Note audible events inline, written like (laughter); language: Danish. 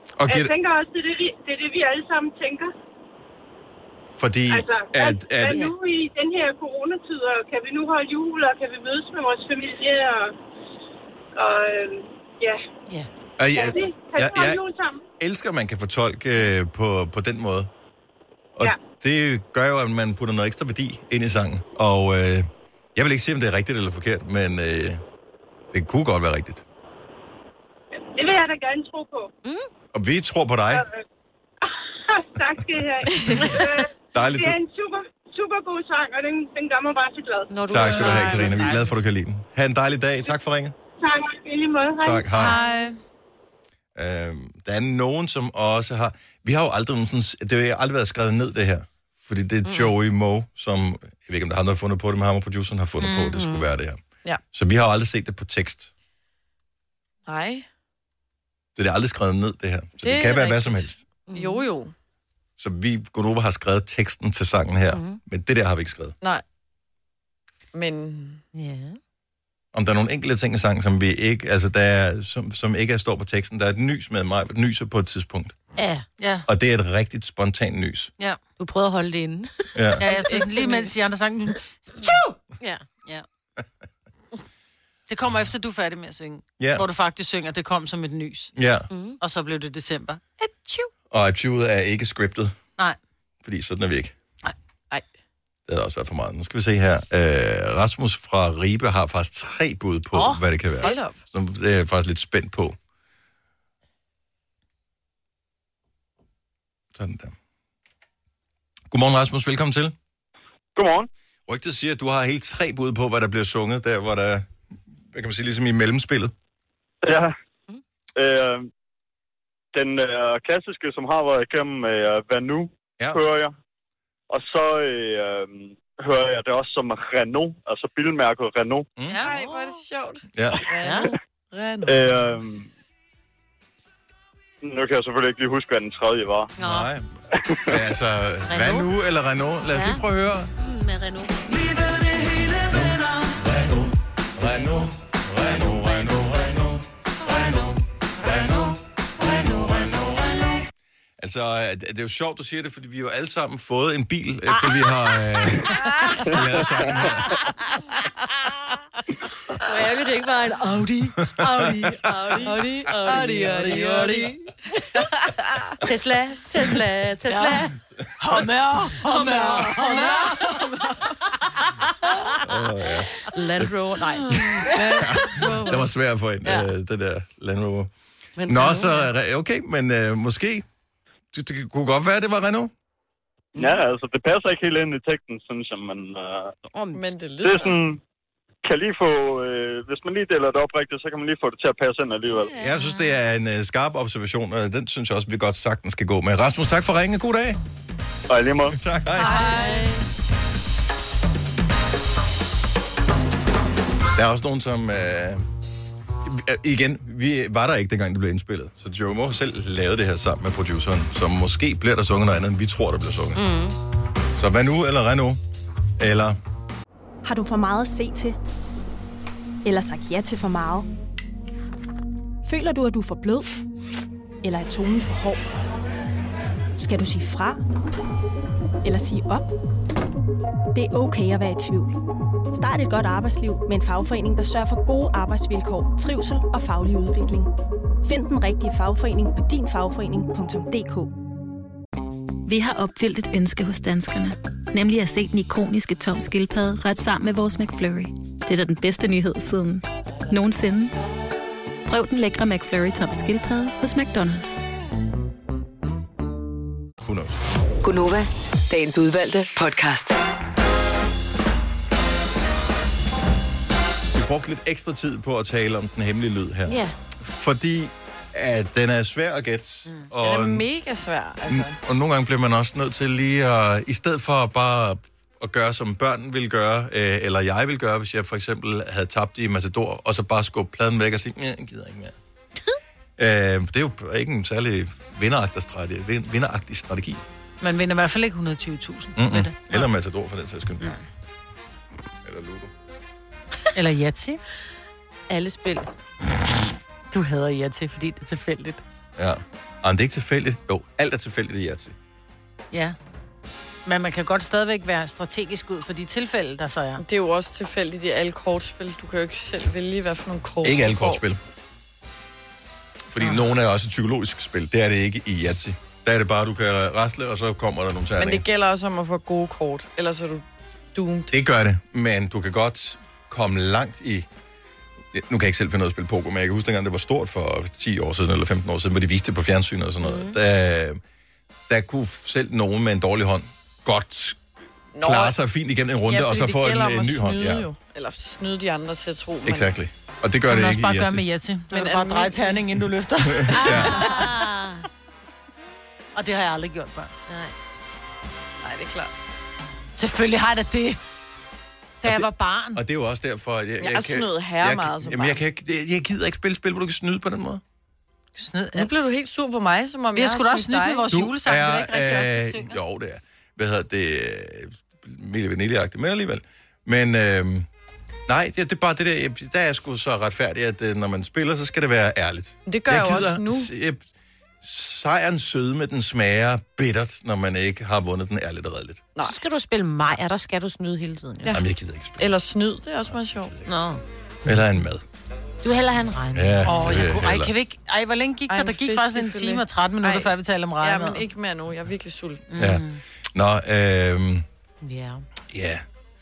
Og giver, Jeg tænker også, det er det, vi- det, er det vi alle sammen tænker. fordi, Altså, hvad, at, at, hvad nu i den her coronatid, og kan vi nu holde jul, og kan vi mødes med vores familie, og, og øhm, ja, ja. at, kan jeg, vi, kan vi jeg, holde jeg jul sammen? elsker, at man kan fortolke øh, på, på den måde. Og Ja. det gør jo, at man putter noget ekstra værdi ind i sangen. Og øh, jeg vil ikke sige, om det er rigtigt eller forkert, men øh, det kunne godt være rigtigt. Mm. Det vil jeg da gerne tro på. Og vi tror på dig. (laughs) tak skal I have. Øh, (laughs) Dejligt, det du. er en super, super god sang, og den, den gør mig bare så glad. Når du Tak skal du have, Karina. Vi er glade for, at du kan lide den. Ha' en dejlig dag. Tak for ringet. Tak, i lige måde. Hej. Tak. Hej. Hej. Øhm, der er nogen, som også har... Vi har jo aldrig nogen sådan... Det har aldrig været skrevet ned, det her. Fordi det Mm. er Joey Moe, som... Jeg ved ikke, om der er andre, der har fundet på det, men ham og produceren har fundet Mm, mm-hmm. på, at det skulle være det her. Ja. Så vi har jo aldrig set det på tekst. Nej. Så det er aldrig skrevet ned, det her. Så det, Det det er kan være hvad rigtigt. som helst. Jo, jo. Så vi, Gunova, har skrevet teksten til sangen her. Mm-hmm. Mhm. Men det der har vi ikke skrevet. Nej. Men Ja. Om der er nogle enkelte ting i sangen, som vi ikke... Altså, der er, som, som ikke er står på teksten. Der er et nys med mig, et nyser på et tidspunkt. ja. Ja, Og det er et rigtigt spontant nys. ja. Du prøvede at holde det inde. Ja. (laughs) Ja, jeg synes, lige mens de andre sang, ja. ja. Det kommer efter, du er færdig med at synge. Ja. Hvor du faktisk synger, det kom som et nys. ja. Mhm. Og så blev det december. Atchoo. Og arkivet er ikke scriptet, Nej. fordi sådan er vi ikke. nej. Det har også været for meget. Nu skal vi se her. Øh, Rasmus fra Ribe har faktisk tre bud på, oh, hvad det kan være. Hold da op. Så det er jeg faktisk lidt spændt på. Sådan der. Godmorgen, Rasmus. Velkommen til. Godmorgen. Rygtet siger, at du har helt tre bud på, hvad der bliver sunget, der hvor der, hvad kan man sige, ligesom i mellemspillet. Ja. Øh, den øh, klassiske, som har været igennem, øh, hvad nu, Ja. hører jeg. Og så øh, hører jeg det også som Renault, altså bilmærket Renault. Mm. Nej, hvor er det sjovt. Ja. ja. Renault. Øh, nu kan jeg selvfølgelig ikke lige huske, hvad den tredje var. Nå, (laughs) Nej. Men altså, hvad nu eller Renault? Lad os lige Ja. prøve at høre. med Renault. Renault, Renault, Renault, Renault, Renault, Renault, Renault, Renault, Renault. Altså, det det er jo sjovt, du siger det, fordi vi har jo alle sammen fået en bil, efter vi har øh, lavet sangen her. Hvor ærgerligt, det ikke var en Audi. Audi, Audi, Audi, Audi, Audi, Audi. Tesla, Tesla, Tesla. Ja. Land Rover, nej. Det var svært for en, øh, det der Land Rover. Men Nå, så øh, okay, men øh, måske... Det, det kunne godt være, det var Renault. Ja, altså, det passer ikke helt ind i teksten, synes jeg, men øh, Men det det lyder... er sådan... Kan lige få, øh, hvis man lige deler det op rigtigt, så kan man lige få det til at passe ind alligevel. Jeg synes, det er en øh, skarp observation, og den synes jeg også, vi godt sagtens skal gå med. Rasmus, tak for ringen. God dag. Og i lige måde. Tak, hej. hej. Der er også nogen, som... Øh, igen, vi var der ikke, dengang det blev indspillet. Så Joe Moe har selv lavede det her sammen med produceren, så måske bliver der sunget noget andet, end vi tror, der bliver sunget. Mm. Så hvad nu, eller Renault, eller... Har du for meget at se til? Eller sagt ja til for meget? Føler du, at du er for blød? Eller er tonen for hård? Skal du sige fra? Eller sige op? Det er okay at være i tvivl. Start et godt arbejdsliv med en fagforening, der sørger for gode arbejdsvilkår, trivsel og faglig udvikling. Find den rigtige fagforening på dinfagforening.dk Vi har opfyldt et ønske hos danskerne. Nemlig at se den ikoniske tom skildpadde ret sammen med vores McFlurry. Det er da den bedste nyhed siden nogensinde. Prøv den lækre McFlurry tom skildpadde hos McDonald's. Who knows? Gunova, dagens udvalgte podcast. Vi brugte lidt ekstra tid på at tale om den hemmelige lyd her. Ja. Fordi at den er svær at gætte. Mm. Og Mm. Den er mega svær, altså. Og nogle gange bliver man også nødt til lige at, i stedet for bare at gøre, som børn ville gøre, øh, eller jeg ville gøre, hvis jeg for eksempel havde tabt i Matador, og så bare skubbe pladen væk og sige, nej, jeg gider (laughs) ikke mere. øh, det er jo ikke en særlig vinderagtig strategi. Vin, vinderagtig strategi. Man vinder i hvert fald ikke 120.000 mm-hmm. med Mm-mm. det. Eller Matador for den sags Mm. skyld. Eller Ludo. Eller Yatzy. Alle spil. Du hader Yatzy, fordi det er tilfældigt. Ja. Og det er ikke tilfældigt. Jo, alt er tilfældigt i Yahtzee. Ja. Men man kan godt stadigvæk være strategisk ud for de tilfælde, der så er. Det er jo også tilfældigt i alle kortspil. Du kan jo ikke selv vælge, hvad for nogle kort Ikke alle du får. kortspil. Fordi nogle er også et psykologisk spil. Det er det ikke i Yahtzee. Der er det bare, du kan rasle, og så kommer der nogle terninger. Men det gælder også om at få gode kort, ellers er du doomed. Det gør det, men du kan godt komme langt i Ja, nu kan jeg ikke selv finde ud af at spille poker, men jeg kan huske dengang, det var stort for 10 år siden, eller 15 år siden, hvor de viste det på fjernsynet og sådan noget. Mhm. Mm. Der, der kunne selv nogen med en dårlig hånd godt Nå, klare sig fint igennem en runde, ja, og fordi så det få en, gælder om en at ny hånd. snyde Ja, Jo. Eller snyde de andre til at tro, man... exactly. Og det gør kan det man ikke også bare i gøre Yatzy. med Yeti. Det er Men det bare almindelig- dreje terningen, inden du (laughs) løfter. Ah. Og det har jeg aldrig gjort, børn. Nej. Nej, det er klart. Selvfølgelig har jeg da det. Da jeg var barn. Og det er jo også derfor, at jeg, Jeg har snydt herre jeg, meget som jamen, jeg, barn. kan ikke, jeg, jeg gider ikke spille spil, hvor du kan snyde på den måde. Sned. Nu blev du helt sur på mig, som om Vi har jeg sgu da også snydt med vores Du julesang. Det er ikke rigtig også, vi er, øh, jo, det er. Hvad hedder det? Mille vaniljeagtigt, men alligevel. Men øh, nej, det, det er bare det der, jeg- der er jeg sgu så retfærdig, at øh, når man spiller, så skal det være ærligt. Det gør jeg jo også nu. s- Jeg, sejren søde med den smager bittert, når man ikke har vundet den ærligt og redeligt. Nej. Så skal du spille Maja, der skal du snyde hele tiden. Jo. Ja. Jamen, jeg gider ikke Eller snyd, det er også meget sjovt. Nå. spille. Eller en mad. Du vil hellere have en regn. Ja, øh, Åh, oh, det jeg er kunne, ej, heller- kan vi ikke... Ej, hvor længe gik Ej, der? Der en gik faktisk en fiskefilet. time og 13 minutter, Ej. før vi talte om Ja, regnet. men ikke mere nu. Jeg er virkelig sulten. Ja. Mm. Nå, øh, Ja. Ja.